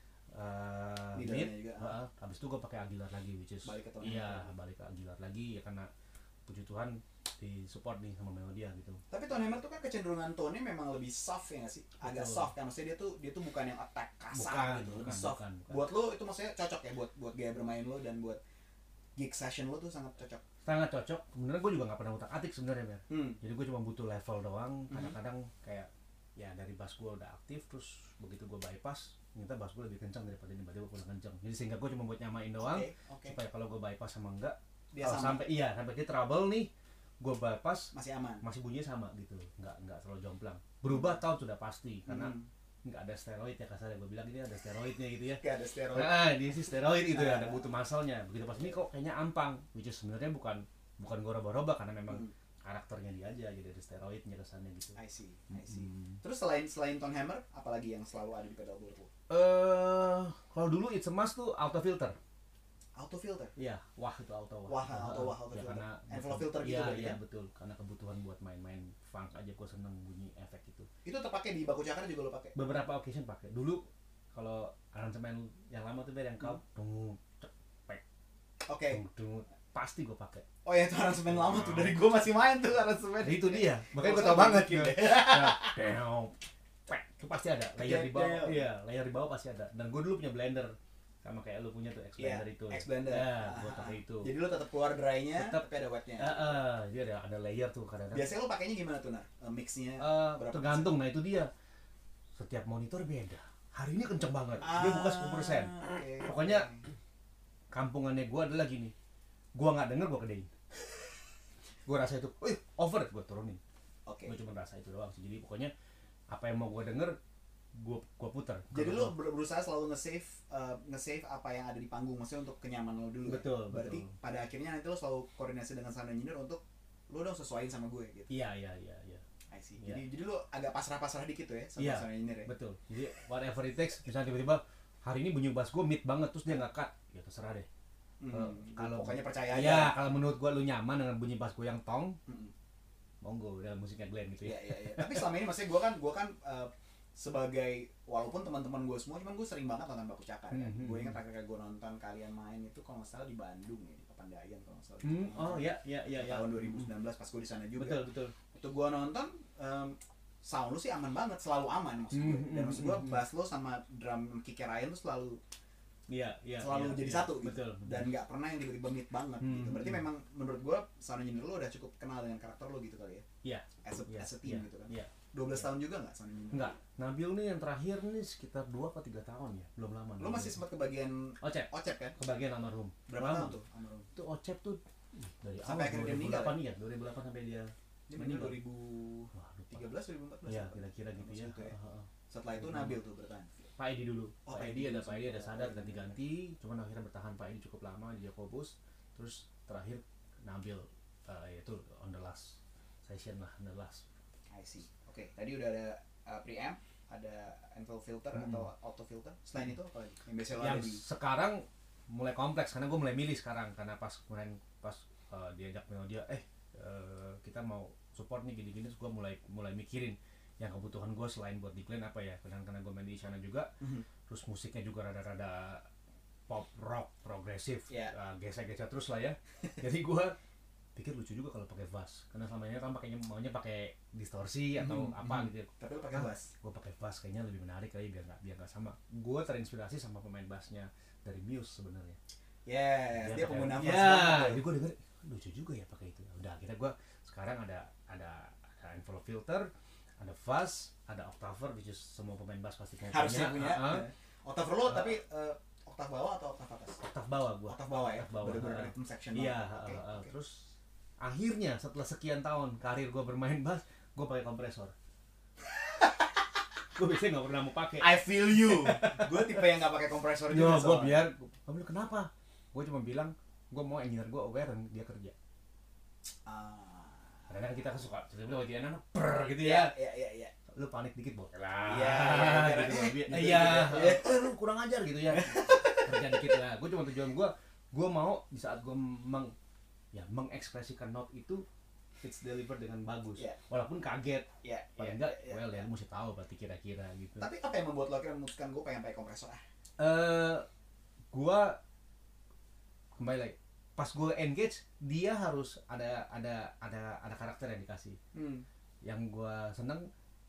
eh, Middle-nya mid. juga. Heeh. Habis itu gue pakai Aguilar lagi which is Balik ke Tony iya Hawk. balik ke Aguilar lagi ya karena puji Tuhan di support nih sama Melodia gitu. Tapi Tone Hammer tuh kan kecenderungan tone-nya memang lebih soft ya nggak sih? Agak Betul. soft kan maksudnya dia tuh dia tuh bukan yang attack Bukan, kasar gitu, lebih bukan, soft. bukan, bukan. Buat lo itu maksudnya cocok ya buat buat gaya bermain lo dan buat gig session lo tuh sangat cocok. Sangat cocok. Sebenarnya gue juga nggak pernah utak atik sebenarnya Mer. Hmm. Jadi gue cuma butuh level doang. Mhm. Kadang-kadang kayak ya dari bass gue udah aktif terus begitu gue bypass ternyata bass gue lebih kencang daripada ini tiba gue kurang kencang. Jadi sehingga gue cuma buat nyamain doang. Oke, oke. supaya kalau gue bypass sama enggak Dia kalau sama. sampai iya sampai dia trouble nih gue bypass Oh, Masih aman. masih bunyinya sama gitu nggak nggak terlalu jomplang berubah tahun sudah pasti karena Mhm. nggak ada steroid ya kasarnya gue bilang ini ada steroidnya gitu ya Gak ada steroid. ah dia sih steroid itu ya Ah. ada butuh masalnya begitu pas ini kok kayaknya ampang which is sebenarnya bukan bukan gue roba-roba karena memang Hmm. karakternya dia aja jadi ada steroidnya kesannya gitu I see, I see. Hmm. Terus selain selain tone hammer, apalagi yang selalu ada di pedalboard lo? eh kalau dulu it's a must tuh auto filter Auto filter. Iya, wah itu auto Wah, auto wah, auto ya, filter. karena Envelope filter gitu iya, berarti iya, ya? betul. Karena kebutuhan buat main-main funk aja gue seneng bunyi efek itu. Itu terpakai di baku cakar juga lo pakai. Beberapa occasion pakai. Dulu kalau aransemen yang lama tuh Ber, yang Hmm. kau dungu cepek, Oke. dungu, dungu, pasti gue pakai. Oh ya itu aransemen lama tuh dari gua masih main tuh aransemen. Nah, itu dia. Makanya gue Gak tau usah banget dibikin gitu. Nah, deong, pek, itu pasti ada. Layer di bawah, Deong. iya, layer di bawah pasti ada. Dan gue dulu punya blender sama kayak lu punya tuh X Iya, blender itu. X blender. Ya, Ah, gue ah, pakai ah. itu. Jadi lo tetap keluar dry-nya, Tetap. tapi ada wetnya. Ah, ah, dia ada ada layer tuh kadang-kadang. Biasanya lo pakainya gimana tuh, Nar? Eh, Mix-nya? Eh, Berapa tergantung nah itu dia setiap monitor beda hari ini kenceng banget Ah, dia buka 10 oke. Pokoknya- kampungannya gua adalah gini gua nggak denger gua kedein gua rasa itu "Wih, over gua turunin Oke. gua cuma rasa itu doang sih jadi pokoknya apa yang mau gua denger gua gua puter Jadi lo Kalau ber- berusaha selalu nge-save eh, nge-save apa yang ada di panggung maksudnya untuk kenyaman lo dulu. ya? Betul, Berarti betul. pada akhirnya nanti lo selalu koordinasi dengan sound engineer untuk lo dong sesuaiin sama gue gitu. iya iya iya iya I see. Iya. Jadi jadi lo agak pasrah-pasrah dikit tuh ya sama Iya. sound engineer ya. betul jadi whatever it takes misalnya tiba-tiba hari ini bunyi bass gua mid banget terus dia nggak cut ya terserah deh Hmm, eh, Kalau- pokoknya percaya ya, aja. Hmm. kalau menurut gua lu nyaman dengan bunyi bass gua yang tong Mm-mm. monggo dalam musiknya Glenn gitu ya Iya iya iya. Tapi selama ini maksudnya gue kan gue kan eh, sebagai walaupun teman-teman gue semua, cuman gue sering banget nonton Baku Cakar. Kan? Mhm. Gue ingat terakhir kali gue nonton kalian main itu kalau nggak salah di Bandung ya di Papandayan kalau nggak salah. Hmm, oh ya ya ya ya. Tahun 2019 pas gue di sana juga. Betul betul. Itu gue nonton em, sound lu sih aman banget, selalu aman maksud gue. Mhm, Dan maksud gue mhm, mhm. bass lo sama drum kick Ryan tuh selalu Iya iya. selalu iya, jadi iya. satu gitu. Betul. dan nggak pernah yang tiba-tiba meet banget Hmm, gitu. Berarti hmm. memang menurut gue sound engineer lo udah cukup kenal dengan karakter lo gitu kali ya. Iya. As a, Iya, as a team iya, gitu kan. Iya. 12 tahun juga nggak sound engineer? Enggak. Nabil nih yang terakhir nih sekitar 2 atau 3 tahun ya, belum lama. Lo Nabil. masih sempat kebagian Ocep, Ocep kan? kebagian almarhum. Berapa Lama. tahun tuh? Almarhum? Itu Ocep tuh ih, dari Sampai akhirnya dia meninggal, ya? 2008 iya, 2008 sampai dia Dia meninggal Meninggal. 2013 wah lupa. 2014. Iya, apa? kira-kira gitu ya. Maksudnya. Ha, ha, ha. Setelah itu Hmm. Nabil tuh bertahan. Pak Edi dulu. Oh, Pak Pak Edi Edi ada langsung. Pak Edi ada sadar Oh, iya. ganti-ganti, cuman akhirnya bertahan Pak Edi cukup lama di Jakobus. Terus terakhir nampil eh, yaitu on the last session lah on the last I see. Oke, tadi udah ada uh, preamp, ada envelope filter Hmm. atau auto filter. Selain itu apa lagi? Yang biasanya lo yang ada di sekarang mulai kompleks karena gue mulai milih sekarang karena pas kemarin pas uh, diajak Melodia eh uh, kita mau support nih gini-gini terus gue mulai mulai mikirin yang kebutuhan gue selain buat decline apa ya karena karena gue main di sana juga Mhm. terus musiknya juga rada-rada pop rock progresif Iya. uh, gesek-gesek terus lah ya jadi gue pikir lucu juga kalau pakai bass karena selama ini kan pakainya maunya pakai distorsi atau Mhm, apa mhm. gitu tapi lo pakai bass. gue pakai bass kayaknya lebih menarik kali biar nggak biar nggak sama gue terinspirasi sama pemain bassnya dari Muse sebenarnya Yes, Eh, dia pakai- pengguna bass ya banget. jadi gue denger lucu juga ya pakai itu udah akhirnya gue sekarang ada ada ada envelope filter ada fuzz ada octaver which is semua pemain bass pasti punya eh, Harusnya punya. Heeh. Otak lo tapi uh, oktav bawah atau oktav atas? octave Uh-huh. bawah gue Oktav bawah ya. Oktav bawah, Bener-bener ha. rhythm section. iya banget. Oke, heeh, heeh. oke. terus akhirnya setelah sekian tahun karir gue bermain bass gue pakai kompresor gue biasanya nggak pernah mau pakai I feel you. gue tipe yang gak pakai kompresor Yo, juga gue soalnya. biar kamu bilang, kenapa? Gue cuma bilang gue mau engineer gue aware dan dia kerja. Ah. Kadang-kadang kita suka tiba-tiba lagi anak per gitu Iya, ya. iya, iya, iya. Lu panik dikit boleh lah. Iya, iya, iya. gitu. Biar- Gitu, Iya. gitu, iya. Eh, Lu kurang ajar gitu ya. kerja dikit lah. Gue cuma tujuan gue gue mau di saat gue meng ya mengekspresikan note itu it's delivered dengan bagus. Iya. Walaupun kaget. Iya, iya, Paling enggak, iya. well ya lu mesti tahu berarti kira-kira gitu. Tapi apa yang membuat lo akhirnya memutuskan gue pengen pakai kompresor ah? eh gua kembali lagi pas gue engage dia harus ada ada ada ada karakter yang dikasih Hmm. yang gua seneng